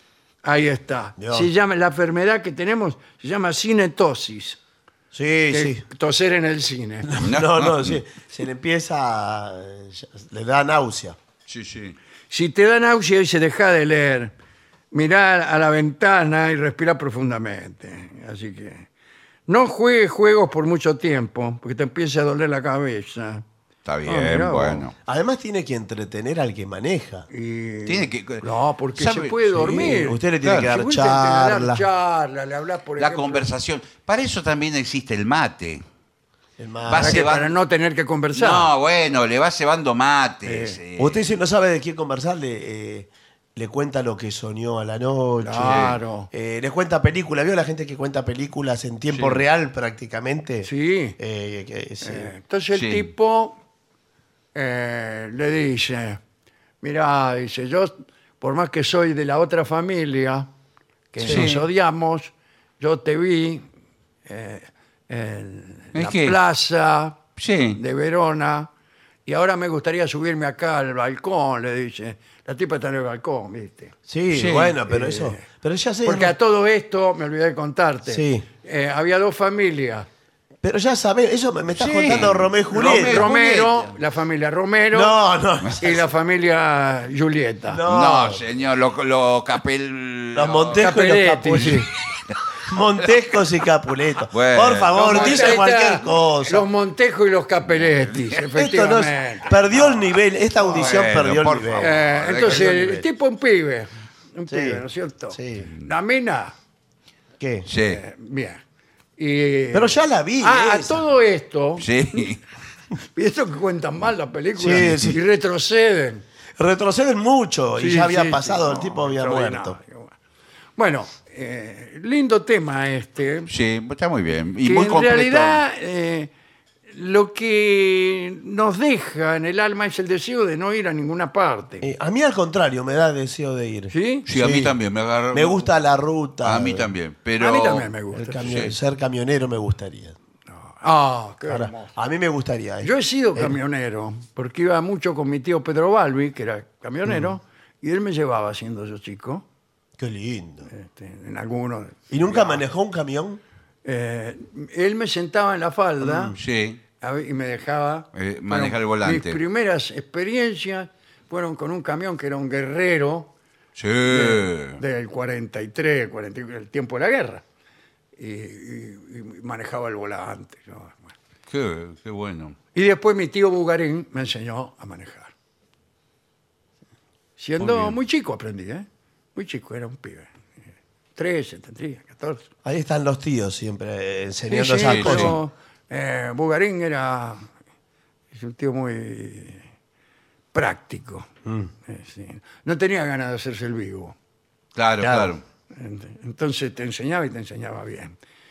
ahí está. Dios. Se llama, la enfermedad que tenemos se llama cinetosis. Sí, que sí. es Toser en el cine. No, no, sí. Se le empieza. a- Le da náusea. Sí, sí. Si te da náusea y se deja de leer, mirar a la ventana y respira profundamente. Así que no juegues juegos por mucho tiempo, porque te empieza a doler la cabeza. Está bien, Ah, mirá vos. bueno. Además, tiene que entretener al que maneja. Y- Tiene que- Eh, No, porque ¿Sabe? se puede Sí, dormir. usted le tiene Claro. que dar Si vos te charla. tenés que dar charla, le hablas por La ejemplo, conversación. Para eso también existe el mate. el mar. para, Vas- que- se va- para no tener que conversar. Eh, No, bueno, le va cebando mates. eh. Usted si no sabe de quién conversar, le, eh, le cuenta lo que soñó a la noche. Claro. Eh, le cuenta películas. ¿Vio la gente que cuenta películas en tiempo real prácticamente? Sí. Eh, que- sí. Eh, Entonces el Sí. tipo eh, le dice, mirá, dice, yo por más que soy de la otra familia, que Sí. nos odiamos, yo te vi eh, en Es la que- plaza Sí. de Verona y ahora me gustaría subirme acá al balcón, le dice. La tipa está en el balcón, viste. Sí, Sí. bueno, pero eso. Pero ya sé. Porque a todo esto, me olvidé de contarte, Sí. eh, había dos familias. Pero ya sabés, eso me, me estás Sí. contando Romeo y Julieta. Romeo- Romero, Julieta. la familia Romero No, no. y la familia Julieta. No. No, señor, lo, lo capel. Los lo- Montescos y los Capuletti, Capuletos. sí. Montescos y Capuletos. Bueno. Por favor, Los dice Montejo- cualquier cosa. Los Montejo y los Capeletis, Esto no efectivamente. es, perdió el nivel, esta audición Bueno, perdió el por nivel. favor. Eh, Correcto, entonces, yo el nivel. tipo un pibe, un Sí. pibe, ¿no es cierto? Sí. La mina, ¿Qué? Sí, eh, bien. Y- Pero ya la vi. Ah, a esa. todo esto, sí. y esto que cuentan mal la película, Sí, sí. y retroceden. Retroceden mucho y Sí, ya había sí, pasado, sí, el no, tipo había extraordinario. muerto. Bueno, eh, lindo tema este. Sí, está muy bien. Y que muy en completo. realidad eh, lo que nos deja en el alma es el deseo de no ir a ninguna parte. Eh, a mí al contrario, me da deseo de ir. ¿Sí? Sí, a Sí. mí también. Me, agarró- Me gusta la ruta. A mí también. Pero... A mí también me El gusta. camión- Sí. Ser camionero me gustaría. Ah, qué Ahora, hermoso. a mí me gustaría. eh. Yo he sido camionero, porque iba mucho con mi tío Pedro Balbi, que era camionero, Mm. y él me llevaba siendo yo chico, Qué lindo. este, en algunos. ¿Y nunca manejó un camión? Eh, él me sentaba en la falda Sí. a ver, y me dejaba Mm. Eh, manejar el Bueno, volante. Mis primeras experiencias fueron con un camión que era un guerrero, Sí. del 43, 44, el tiempo de la guerra. Y, y- y manejaba el volante. yo, bueno. Qué, qué bueno. Y después mi tío Bugarín me enseñó a manejar. Siendo Muy muy, bien. chico aprendí, ¿eh? Muy chico, era un pibe. 13, tendría, 14. Ahí están los tíos siempre eh, Sí, enseñando sí, esas sí. cosas. pero, eh, Bugarín era es un tío muy práctico. Mm. Eh, sí. No tenía ganas de hacerse el vivo. Claro, Claro. claro. Ent- Entonces te enseñaba y te enseñaba bien.